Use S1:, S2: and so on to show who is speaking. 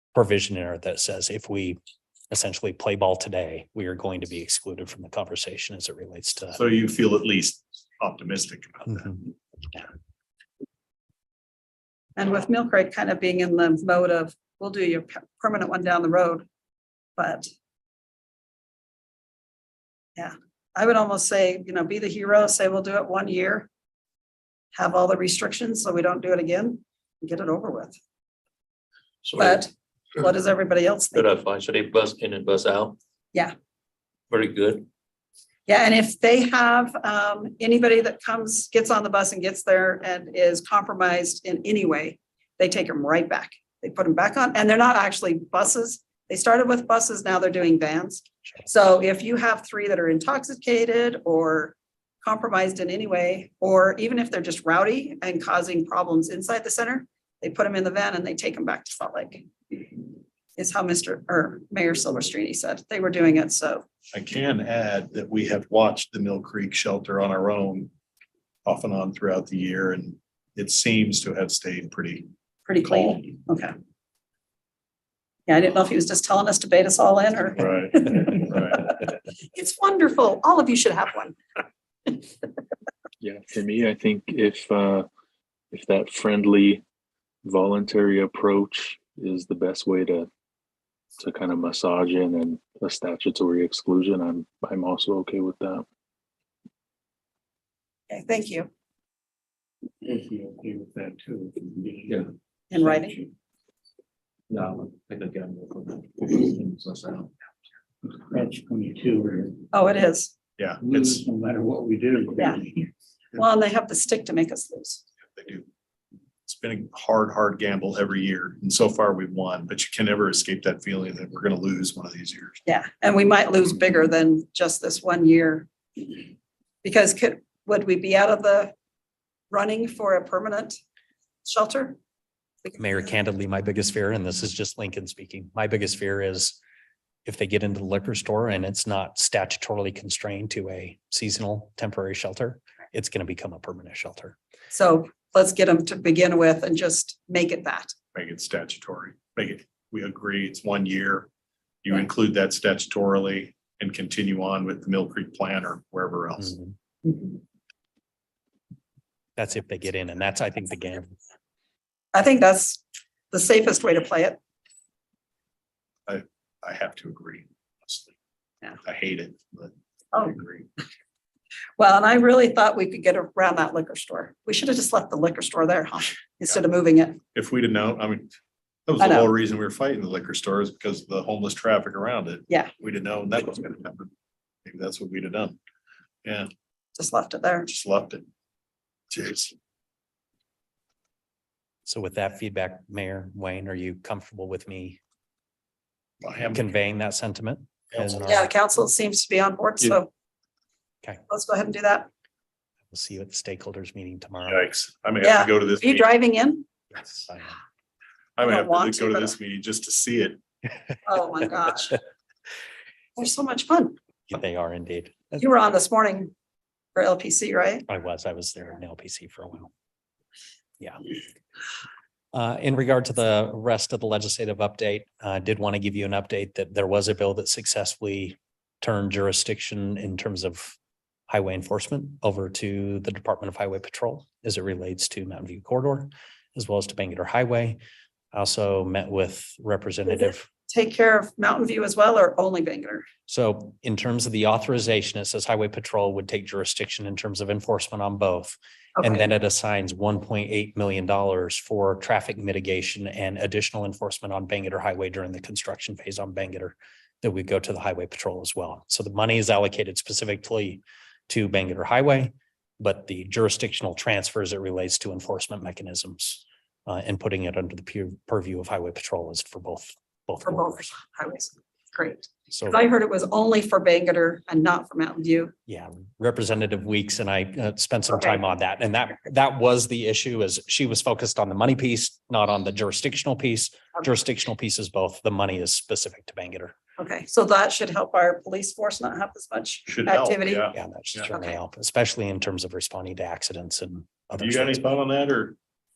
S1: provision in there that says if we essentially play ball today, we are going to be excluded from the conversation as it relates to.
S2: So you feel at least optimistic about that.
S1: Mhm.
S3: And with Mill Creek kind of being in the mode of, we'll do your per- permanent one down the road, but. Yeah, I would almost say, you know, be the hero, say we'll do it one year. Have all the restrictions so we don't do it again, and get it over with. But what does everybody else
S4: Good
S3: think?
S4: advice. Should they bus in and bus out?
S3: Yeah.
S4: Very good.
S3: Yeah, and if they have, um, anybody that comes, gets on the bus and gets there and is compromised in any way, they take them right back. They put them back on, and they're not actually buses. They started with buses, now they're doing vans. So if you have three that are intoxicated or compromised in any way, or even if they're just rowdy and causing problems inside the center, they put them in the van and they take them back to Salt Lake. Is how Mr. or Mayor Silverstreet said. They were doing it, so
S2: I can add that we have watched the Mill Creek Shelter on our own off and on throughout the year, and it seems to have stayed pretty
S3: pretty clean.
S2: calm.
S3: Okay. Yeah, I didn't know if he was just telling us to bait us all in or,
S2: Right. right.
S3: it's wonderful. All of you should have one.
S5: Yeah, for me, I think if uh, if that friendly, voluntary approach is the best way to to kind of massage in and a statutory exclusion, I'm I'm also okay with that.
S3: Okay, thank you.
S6: If you agree with that too.
S4: Yeah.
S3: In writing,
S4: No, I think again.
S6: That's twenty-two.
S3: oh, it is.
S2: Yeah,
S6: We
S2: it's,
S6: lose no matter what we do.
S3: Yeah. Well, and they have the stick to make us lose.
S2: they do. It's been a hard, hard gamble every year, and so far we've won, but you can never escape that feeling that we're gonna lose one of these years.
S3: Yeah, and we might lose bigger than just this one year. Because could, would we be out of the running for a permanent shelter?
S1: Mayor, candidly, my biggest fear, and this is just Lincoln speaking, my biggest fear is if they get into the liquor store and it's not statutorily constrained to a seasonal temporary shelter, it's going to become a permanent shelter.
S3: So let's get them to begin with and just make it that.
S2: Make it statutory, make it, we agree, it's one year. You include that statutorily and continue on with the Mill Creek plan or wherever else.
S1: Mhm.
S3: Mm-hmm.
S1: That's if they get in, and that's, I think, the game.
S3: I think that's the safest way to play it.
S2: I have to agree. honestly.
S3: Yeah.
S2: I hate it, but
S3: Oh.
S2: I agree.
S3: Well, and I really thought we could get around that liquor store. We should have just left the liquor store there, huh? Instead of moving it.
S2: If we'd have known, I mean, that was
S3: I
S2: the
S3: know.
S2: whole reason we were fighting the liquor stores because of the homeless traffic around it.
S3: Yeah.
S2: We'd have known that was gonna happen. Maybe that's what we'd have done. Yeah,
S3: Just left it there.
S2: just left it. Cheers.
S1: So with that feedback, Mayor Wayne, are you comfortable with me
S2: I am
S1: conveying that sentiment? as an
S2: counsel.
S3: Yeah, the council seems to be on board, so.
S1: Okay.
S3: Let's go ahead and do that.
S1: We'll see you at the stakeholders meeting tomorrow.
S2: Yikes, I may have
S3: Yeah.
S2: to go to this.
S3: Are you
S2: meeting.
S3: driving in?
S2: Yes, I know. I may
S3: don't
S2: have
S3: want
S2: to go
S3: to,
S2: to
S3: but-
S2: this meeting just to see it.
S3: Oh, my gosh. They're so much fun.
S1: They are indeed.
S3: You were on this morning for LPC, right?
S1: I was, I was there in LPC for a while. Yeah. Uh, in regard to the rest of the legislative update, I did want to give you an update that there was a bill that successfully turned jurisdiction in terms of highway enforcement over to the Department of Highway Patrol as it relates to Mountain View Corridor as well as to Bangor Highway. I Also met with Representative
S3: Take care of Mountain View as well or only Bangor?
S1: so in terms of the authorization, it says Highway Patrol would take jurisdiction in terms of enforcement on both. And
S3: Okay,
S1: then it assigns one point eight million dollars for traffic mitigation and additional enforcement on Bangor Highway during the construction phase on Bangor. That would go to the highway patrol as well. So the money is allocated specifically to Bangor Highway. But the jurisdictional transfers it relates to enforcement mechanisms uh, and putting it under the pu- purview of highway patrol is for both, both.
S3: For both.
S1: corridors.
S3: highways. Great.
S1: So.
S3: I heard it was only for Bangor and not for Mountain View.
S1: Yeah, Representative Weeks and I uh, spent some
S3: Okay.
S1: time on that, and that, that was the issue is she was focused on the money piece, not on the jurisdictional piece. Jurisdictional piece is both, the money is specific to Bangor.
S3: Okay, so that should help our police force not have as much
S2: Should help,
S3: activity.
S2: yeah.
S1: Yeah, that should
S2: Yeah.
S1: certainly
S3: Okay.
S1: help, especially in terms of responding to accidents and. other
S2: You got any
S1: sorts.
S2: thought on that or